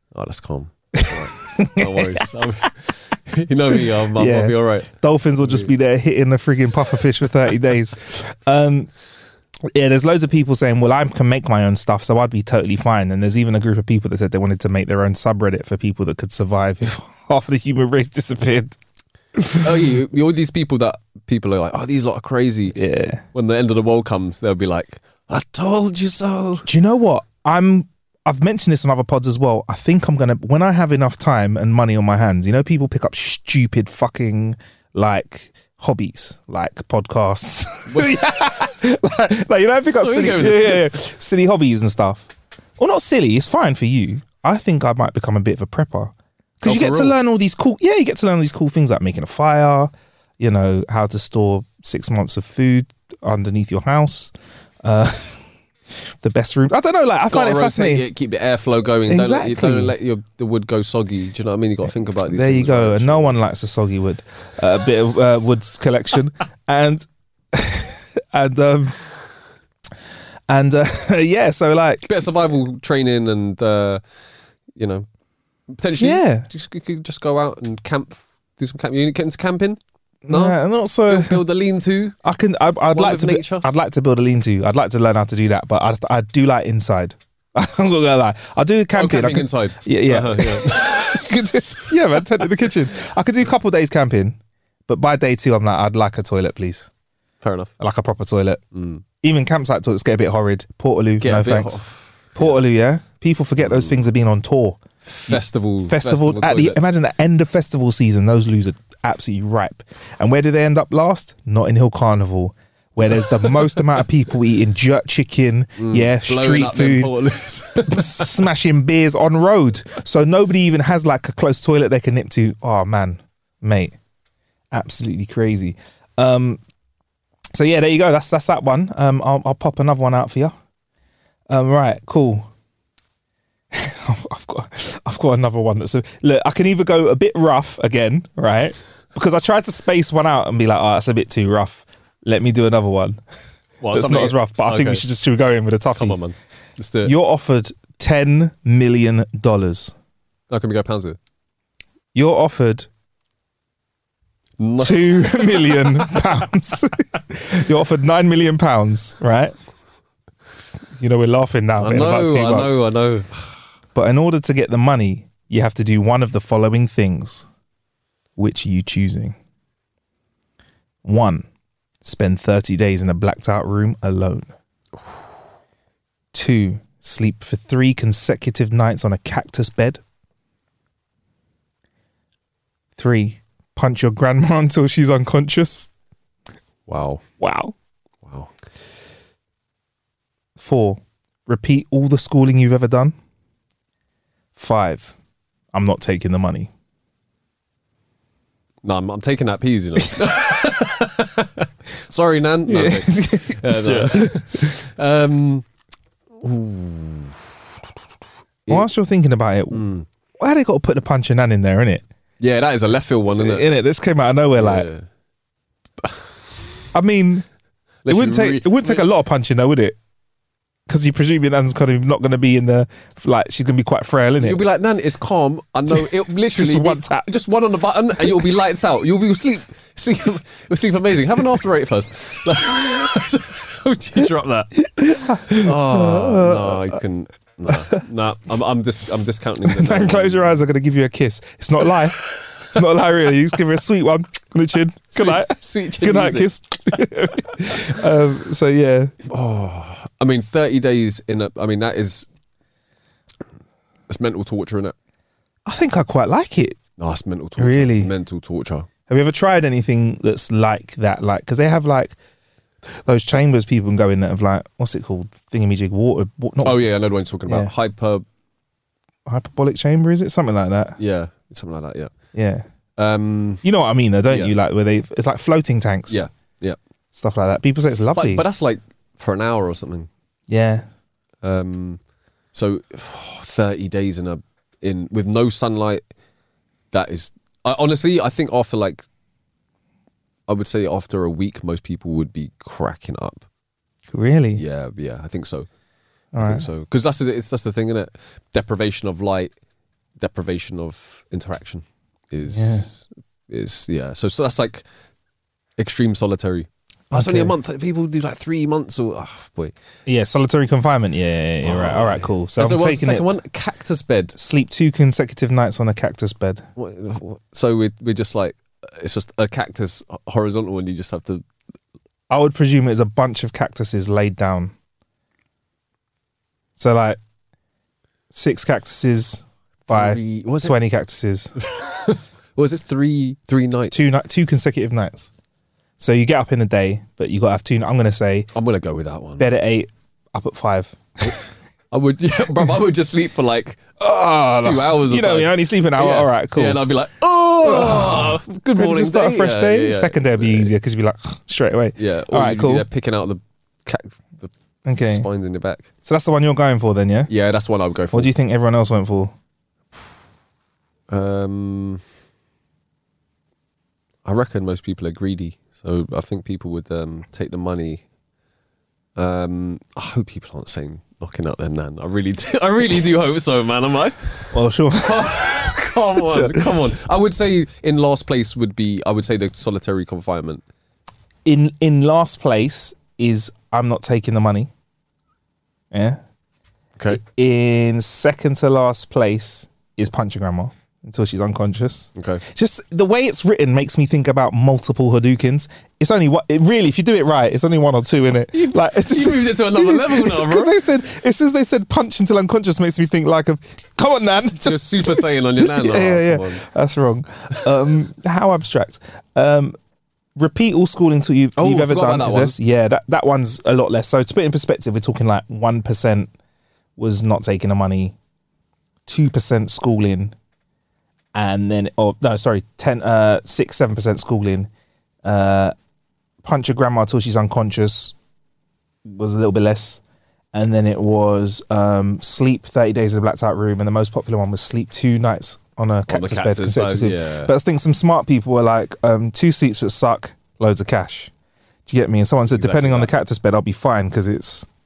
Oh, that's calm. All right. no worries. I'm- you know me, I'm, I'm, Yeah. I'll be all right. Dolphins will just be there hitting the frigging puffer fish for 30 days. Um, yeah, there's loads of people saying, well, I can make my own stuff, so I'd be totally fine. And there's even a group of people that said they wanted to make their own subreddit for people that could survive if half of the human race disappeared. Oh, you, you all these people that people are like, oh, these lot are crazy. Yeah. When the end of the world comes, they'll be like, I told you so. Do you know what? I'm. I've mentioned this on other pods as well. I think I'm gonna when I have enough time and money on my hands. You know, people pick up stupid fucking like hobbies, like podcasts. like, like, you know, I pick up Where are silly, you going yeah, with this? yeah, yeah. silly hobbies and stuff. Well, not silly. It's fine for you. I think I might become a bit of a prepper because Oh, you get for to real? learn all these cool. Yeah, you get to learn all these cool things like making a fire. You know how to store six months of food underneath your house. the best room. I don't know. Like I Gotta find it rotate fascinating. it, keep the airflow going. Don't let, Exactly. don't let your the wood go soggy. Do you know what I mean? You got to think about these. There you things, go. right? And no one likes a soggy wood, a bit of uh, wood's collection, and and um and uh, yeah. So like bit of survival training and uh, you know potentially Yeah. just you could just go out and camp do some camp you get into camping no, no not so. build, build a lean to I can. I, I'd like with to. Be, nature. I'd like to build a lean-to. I'd like to learn how to do that, but I, I do like inside. I'm not gonna lie. I do camping. Oh, camping I can, inside Yeah, yeah. Uh-huh, yeah. Could do- yeah, man. Tent in the kitchen. I could do a couple days camping, but by day two, I'm like, I'd like a toilet, please. fair enough I like a proper toilet. Even campsite toilets get a bit horrid. Portaloo, Mm. Get a no bit thanks. hot. Portaloo, yeah. People forget those things have been on tour. festival Festival, at the, toilets. imagine the end of festival season, those loos are absolutely ripe. And where do they end up last? Notting Hill Carnival, where there's the most amount of people eating jerk chicken, yeah, Mm, Blowing street up them food, portaloos. smashing beers on road. So nobody even has like a close toilet they can nip to. Oh man, mate, absolutely crazy. Um, so yeah, there you go. That's that's that one. Um, I'll, I'll pop another one out for you. Um, right, cool. I've I've got I've got another one that's a, look. I can either go a bit rough again, right? Because I tried to space one out and be like, oh, that's a bit too rough. Let me do another one. Well, that's something- not as rough, but I think okay. we should just should we go in with a tough come one. on man let's do it You're offered ten million dollars. how can we go pounds here You're offered no. two million pounds. You're offered nine million pounds, right? You know we're laughing now. I in know, about two I bucks. know, I know. But in order to get the money, you have to do one of the following things. Which are you choosing? One, spend 30 days in a blacked out room alone. Two, sleep for three consecutive nights on a cactus bed. Three, punch your grandma until she's unconscious. Wow, Wow. wow. Four, repeat all the schooling you've ever done. Five, I'm not taking the money. No, I'm, I'm taking that peas, you know. Sorry, Nan. No, thanks. Yeah, no. um, Whilst you're thinking about it, Mm. why they got to put the punch and nan in there, innit? yeah, that is a left field one, isn't it? In it, this came out of nowhere. Like, Yeah. I mean, it wouldn't Literally take it wouldn't take a lot of punching though, would it? Because you presume your nan's kind of not going to be in the like she's going to be quite frail, innit? You'll be like, Nan, it's calm. I know it literally be- one tap. just one on the button, and you'll be lights out. You'll be you'll sleep, sleep, you'll sleep amazing. Have an after eight first. Like, would you drop that? Oh no, I can. No, no, I'm I'm, dis- I'm discounting. The Nan, close your eyes. I'm going to give you a kiss. It's not a lie. it's not a lie, really. You just give her a sweet one on the chin. Good Sweet- night. sweet chin Good night, kiss. um, so yeah, I mean, 30 days in a. I mean, that is. It's mental torture, isn't it? I think I quite like it. No, it's mental torture. Really? Mental torture. Have you ever tried anything that's like that? Like, because they have like those chambers people can go in that have like what's it called? Thingamajig water, wa- not Oh, yeah, I know the one you're talking about. Yeah. Hyper. hyperbolic chamber, is it something like that? Yeah, something like that, yeah. Yeah, Um, you know what I mean, though, don't Yeah. you? Like where they, it's like floating tanks, yeah, yeah. stuff like that. People say it's lovely, But, but that's like for an hour or something. yeah, Um, so 30 days in a in with no sunlight that is I, honestly I think after like I would say after a week most people would be cracking up. really, Yeah, yeah, I think so. All I right. think so because that's the- it's that's the thing, is it? Deprivation of light, deprivation of interaction is is yeah. So so that's like extreme solitary. That's only a Okay. month. People do like three months or oh boy. yeah, solitary confinement, yeah, yeah, yeah, right, all right, cool. So And I'm what's the taking second it. one? Cactus bed. Sleep two consecutive nights on a cactus bed. What- what- So we we're just like it's just a cactus horizontal, and you just have to. I would presume it's a bunch of cactuses laid down. So like six cactuses by Three- was it- twenty cactuses, What is this? Three three nights. two ni- two consecutive nights. So you get up in the day, but you got to have two. I'm gonna say I'm gonna go with that one. bed at eight, up at five. I would, yeah, bro. I would just sleep for like ah two hours. Or You know, something. you only sleep an hour. Yeah. All right, cool. Yeah, and I'd be like, oh, good Ready to morning. start day." a fresh Yeah, day. yeah, yeah. Second day would be easier because you'd be like straight away. Yeah. All right, you'd be cool. there picking out the, ca- the Okay. Spines in the back. So that's the one you're going for then, yeah? Yeah, that's what I would go for. What do you think everyone else went for? Um, I reckon most people are greedy, so I think people would um, take the money. Um, I hope people aren't saying knocking out their nan. I really, do, I really do hope so, man. Am I? Well, sure. Come on, come on. I would say in last place would be. I would say the solitary confinement. in in last place is I'm not taking the money. Yeah. Okay. In second to last place is punch your grandma until she's unconscious. Okay. Just the way it's written makes me think about multiple Hadoukens. It's only one. It really, if you do it right, it's only one or two in it. Like it's just, you've moved it to another level now, bro. Because they said as soon as they said punch until unconscious makes me think like of come on, Nan, Just, super saiyan on your nan. yeah, Oh, yeah, come on. yeah. That's wrong. Um, how abstract. Um, repeat all school until you've, Oh, you've I ever forgot done. about is that this- Yeah, that, that one's a lot less. So to put it in perspective, we're talking like 1% was not taking the money, 2% schooling, and then, oh, no, sorry, 10, uh, 6, 7% schooling. Uh, punch your grandma till she's unconscious was a little bit less. And then it was um, sleep 30 days in a blacked out room. And the most popular one was sleep two nights on a cactus, bed cactus side, consecutive. yeah. But I think some smart people were like, um, two sleeps that suck, loads of cash. Do you get me? And someone said, depending on the cactus bed, I'll be fine because it's